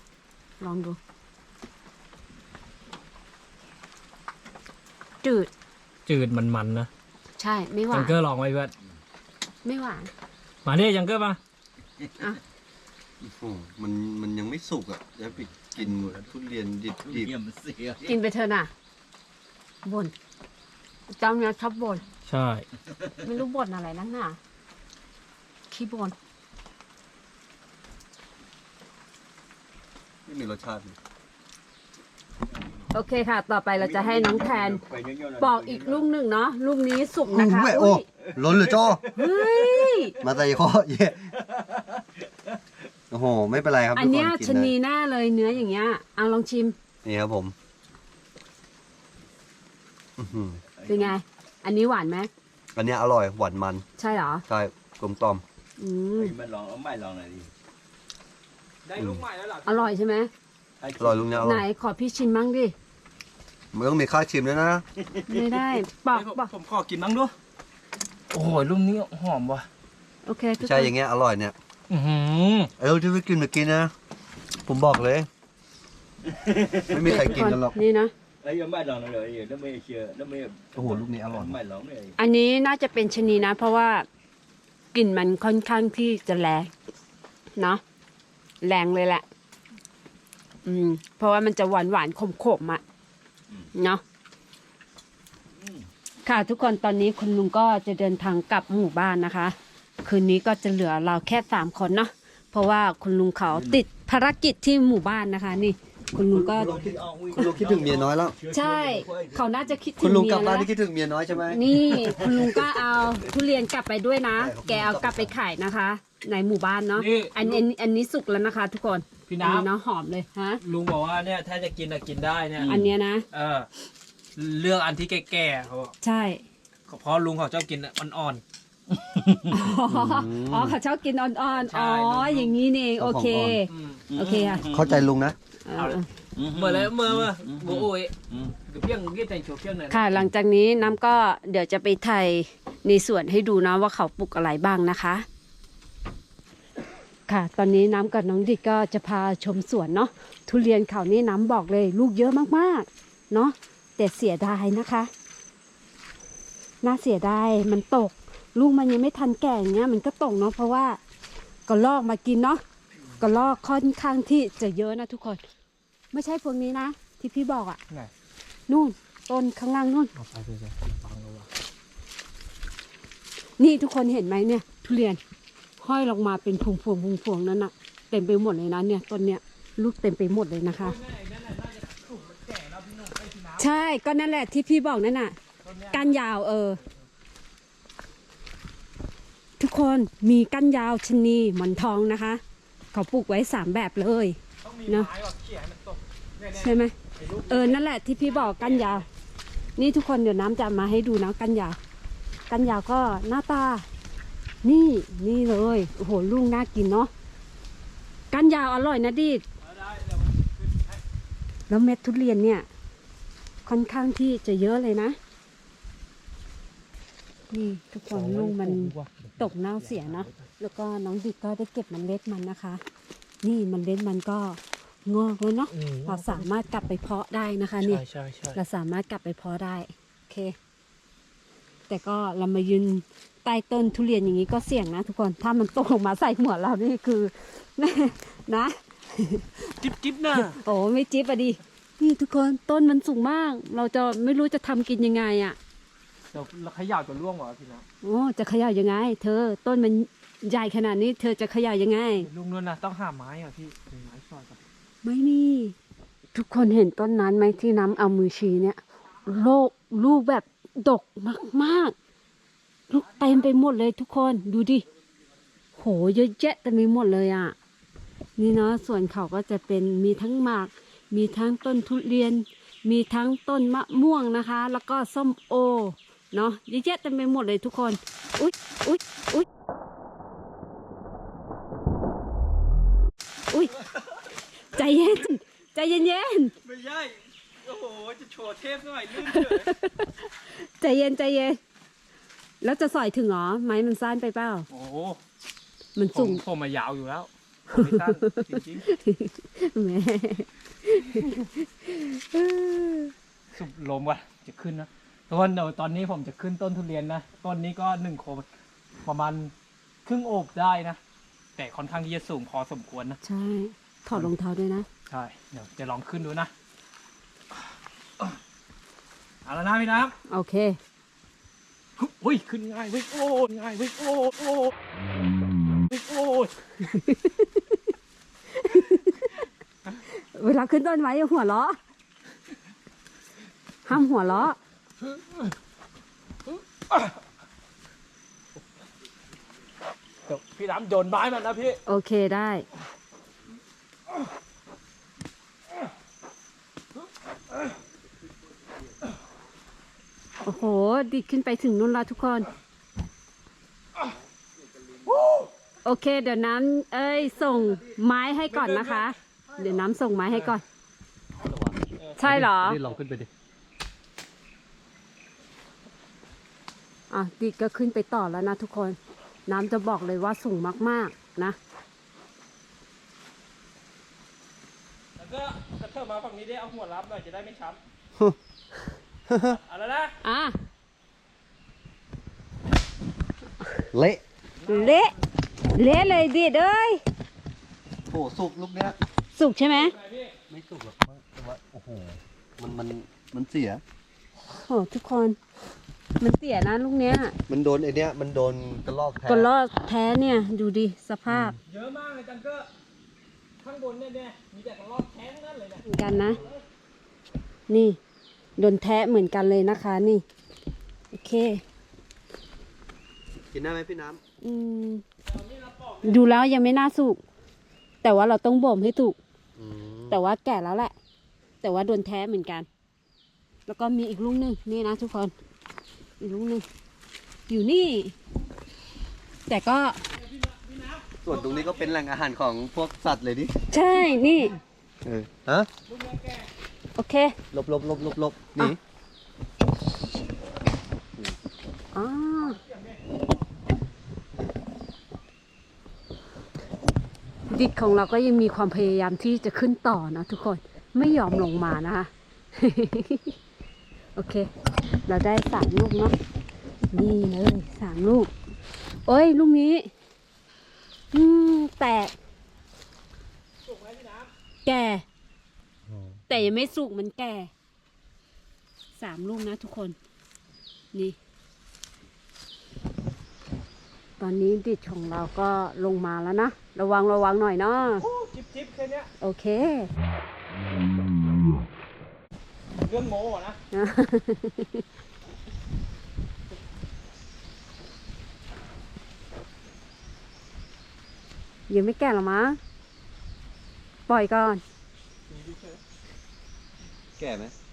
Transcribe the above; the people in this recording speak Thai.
ลองดู จืด จืดมันๆนะใช่ ไม่หวาจัน งเกอร์ลองไว้เพื่อนไม่หวาน มาดิจังเกอร์มาโอ้โหมันมันยังไม่สุกอะจะไปกินทุเรียนดิบดิบ hiểm xỉa กินไปเถอะน่ะบ่นเจ้าเนี้ยชอบบ่นใช่ ไม่รู้บ่นอะไรนักหนาขี้บ่น ไม่มีรสชาติเลยโอเคค่ะ ต่อไปเราจะให้น้องแทน phải nhớ nhau là ปอกอีกลูกหนึ่งเนาะลูกนี้สุกนะคะโอ้อุ้ยล้นเลยจ้อเฮ้ย มาใส่ข้อเย่โอ้โห ไม่เป็นไรครับอันเนี้ยทุกคชะกินีได้แน่เลยเนื้ออย่างเงี้ยเอาลองชิมนี่ครับผมอื้อหือเป็นไง อันนี้หวานไหมอันเนี้ยอร่อยหวานมัน ใช่เหรอ ใช่กลมกล่อมอืมไอ้มันลองเอาไม่ลองหน่อยดิ ได้ลูกใหม่แล้วเหรออร่อยใช่ไหมให้อร่อยลุงเนี่ยอไหนร่อยขอพี่ชิมมั่งดิ มันต้องมีค่าชิมด้วยนะไม่ได้ปอกผมปอกผมขอกินบ้างด้วยโอ้โหลูกนี้หอมว่ะโอเคทุกใช่คนอย่างเงี้ยอร่อยเนี่ย อือหือเออที่ไปกินไปกินนะ ผมบอกเลย ไม่มีใครกินกันหรอก นี่นะ ไอ้ยังไม่ลองเลย nó mới chưa nó mới โอ้โหลูกนี้อร่อย ไม่ลองเลย อันนี้น่าจะเป็นชะนีนะ เพราะว่ากลิ่นมันค่อนข้างที่จะแรงเนาะ แรงเลยแหละ อืม เพราะว่ามันจะหวานหวานๆขมๆอะเนาะค่ะทุกคนตอนนี้คุณลุงก็จะเดินทางกลับหมู่บ้านนะคะ คืนนี้ก็จะเหลือเราแค่สามคนเนาะเพราะว่าคุณลุงเขาติดภารกิจที่หมู่บ้านนะคะ นี่ คุณลุงก็คุณลุงคิดถึงเมียน้อยแล้ว ใช่ เขาน่าจะคิดถึคุณงลุงเมีกลับยบ้านแล้วที่คิดถึงเมียน้อยใช่ไหมนี่คุณลุงก็เอาทุเรียนกลับไปด้วยนะใช่ครับแกเอากลับไปขายนะคะ ในหมู่บ้านเนาะนี่ อันอันอันนี้สุกแล้วนะคะ ทุกคนพี่อันนี้น้ำเนาะหอมเลยฮะลุงบอกว่าเนี่ยถ้าจะกินอะกินได้เนี่ยอันเนี้ยนะ เออเรื่องอันที่แก่ๆเขาบอกใช่ เพราะลุงเขาชอบกินอ่อน อ๋ออ๋อเขาชอบกินอ่อนๆใช่อ๋ออย่างนี้นี่เอง โอเค ๆอืม โอเคค่ะ เข้าใจลุงนะ เออเมื่อไรเมื่อเมื่อโอ้ยเพียงเรียกแต่งโชว์เพียงเนี่ยค่ะ หลังจากนี้น้ำก็เดี๋ยวจะไปไทยในสวนให้ดูนะว่าเขาปลูกอะไรบ้างนะคะ ค่ะ ตอนนี้น้ำกับน้องดิกก็จะพาชมสวนเนาะทุเรียนเขานี่น้ำบอกเลยลูกเยอะมากๆ เนาะแต่เสียดายนะคะ น่าเสียดายมันตก ลูกมันยังไม่ทันแก่อย่างเงี้ยมันก็ตกเนาะเพราะว่าก็ลอกมากินเนาะก็ลอกค่อนข้างที่จะเยอะนะทุกคน ไม่ใช่พวกนี้นะ ที่พี่บอกอะไหนนู่นต้นข้างล่างนู่น เอาไปไปไปฟังเลยว่ะนี่ทุกคนเห็นไหมเนี่ย ทุเรียนห้อยลงมาเป็นพวงพวงพวงพวงๆนั้นอะเต็มไปหมดเลยนะเนี่ยต้นเนี้ยลูกเต็มไปหมดเลยนะคะ ใช่ก็นั่นแหละที่พี่บอกนั่นน่ะก้านยาวเออ ทุกคนมีก้านยาวชะนีหมอนทองนะคะ เขาปลูกไว้สามแบบเลย ต้องมีเนอะไม้แบบเขี่ยให้มันตกเนี่ยๆ ใช่ไหมเออนั่นแหละที่พี่บอกกันยาว นี่ทุกคนเดี๋ยวน้ำจะมาให้ดูนะกันยาว กันยาวก็หน้าตา นี่นี่เลยโอ้โหลูกน่ากินเนาะกันยาวอร่อยนะดิดเอาได้เดี๋ยวมันขึ้นให้แล้วเม็ดทุเรียนเนี่ย ค่อนข้างที่จะเยอะเลยนะ นี่ทุกคนลูกมันตกเน่าเสียเนาะแล้วก็น้องดิดก็ได้เก็บมันเล็ดมันนะคะ นี่มันเล็ดมันก็ งอกแล้วเนาะอืมเราสามารถกลับไปเพาะได้นะคะนี่ใช่ใช่ใช่เราสามารถกลับไปเพาะได้ โอเค แต่ก็เรามายืนใต้ต้นทุเรียนอย่างนี้ก็เสี่ยงนะทุกคน ถ้ามันตกลงมาใส่หัวเรานี่คือ นะ จิ๊บจิ๊บน่ะโอ้ไม่จิ๊บอะดิ นี่ทุกคนต้นมันสูงมาก เราจะไม่รู้จะทำกินยังไงอะ่ะเดี๋ยวเราเขย่าจะร่วงเหรอพี่น้ำโอ้จะเขย่ายังไง เธอ ต้นมันใหญ่ขนาดนี้ เธอจะเขย่ายังไง ลุงนุ่นนะต้องหาไม้อะพี่มีไม้ซอยกับ ไม่มี ทุกคนเห็นต้นนั้นไหมที่น้ำเอามือชี้เนี่ยโลกลูกแบบดกมากๆ ลูกเต็มไปหมดเลยทุกคนดูดิ โหเยอะแยะเต็มไปหมดเลยอะ นี่เนาะส่วนเขาก็จะเป็นมีทั้งหมาก มีทั้งต้นทุเรียน มีทั้งต้นมะม่วงนะคะ แล้วก็ส้มโอ เนาะเยอะแยะเต็มไปหมดเลยทุกคน อุ๊ยอุ๊ยอุ๊ยอุ๊ย ใจเย็น ใจเย็นไม่ใช่ โอ้โห จะโชว์เทพหน่อยลื่นๆใจเย็นใจเย็น แล้วจะสอยถึงเหรอ ไม้มันสั้นไปเปล่า โอ้โหมันผสูมงผมมายาวอยู่แล้วผมไม่สั้นจริงแหมๆสุบลมว่ะ จะขึ้นนะทุกคนเดี๋ยวตอนนี้ผมจะขึ้นต้นทุเรียนนะ ต้นนี้ก็หนึ่งโคนประมาณครึ่งโอบได้นะ แต่ค่อนข้างที่จะสูงพอสมควรนะ ใช่ ถอดรองเท้าด้วยนะ ใช่ เดี๋ยวจะลองขึ้นดูนะ เอาแล้วนะพี่น้โอเคำอุ้ยขึ้นง่ายเว้ยโอ้ยง่ายเว้ยโอ้ยโอ้ยเว้ยโอ้ยเวลาขึ้นต้นไม้อย่าหัวเราะห้ามหัวเราะเดี๋ยวพี่น้ำโยนไม้มันนะพี่ โอเคได้ โอ้โห ดิดขึ้นไปถึงนู่นและทุกคน โอเค เดี๋ยวน้ำเอ้ย ส่งไม้ให้ก่อนนะคะ เดี๋ยวน้ำส่งไม้ให้ก่อน ใช่เหรอ นี่ลองขึ้นไปดิ อะดิดก็ขึ้นไปต่อแล้วนะทุกคน น้ำจะบอกเลยว่าสูงมากๆนะ แล้วก็กระเทิบ มาฝั่งนี้ได้เอาหัวรับหน่อยจะได้ไม่ช้ำเอาแล้วนะอะเละเละเละเลยดิดเอ้ยโอ้สุกลูกเนี้ยสุกใช่ไหมไม่สุกหรอกแต่ว่าโอ้โหมันมันมันเสียโอ้ทุกคน มันเสียนะลูกเนี้ย มันโดนไอเนี้ยมันโดนกระลอกแทะก็รอดแท้เนี่ย ดูดิสภาพ เยอะมากเลยจังเกอร์ข้างบนเนี่ย เนี่ยมีแต่กระรอกแท้งนั่นเลยเนี่ยเหมือนกันนะ นี่โดนแทะเหมือนกันเลยนะคะ นี่ โอเค กินได้ไหมพี่น้อืมดูแล้วยังไม่น่าสุก แต่ว่าเราต้องบ่มให้ถูกำอืมแต่ว่าแก่แล้วแหละ แต่ว่าโดนแท้เหมือนกัน แล้วก็มีอีกลูกหนึ่งนี่นะทุกคน อีกลูกหนึ่งอยู่นี่ แต่ก็ ส่วนตรงนี้ก็เป็นแหล่งอาหารของพวกสัตว์เลยดิใช่นี่ เออฮะโอเคลบลบลบลบลบหนี่อ๋อดิดของเราก็ยังมีความพยายามที่จะขึ้นต่อนะทุกคนไม่ยอมลงมานะคะ โอเค เราได้สามลูกเนาะนี่เลยสามลูก โอ้ย ลูกนี้ อืม แตกสุกไหมพี่น้แก่ แต่ยังไม่สุกมันแก่ สามลูกนะทุกคน นี่ ตอนนี้ดิดของเราก็ลงมาแล้วนะ ระวังระวังหน่อยเนาะำโอ้จิบจิบแค่เนี้ยโอเค เรื่องโม้อะนะ ยังไม่แก่หรอมะปล่อยก่อน แก่ไหม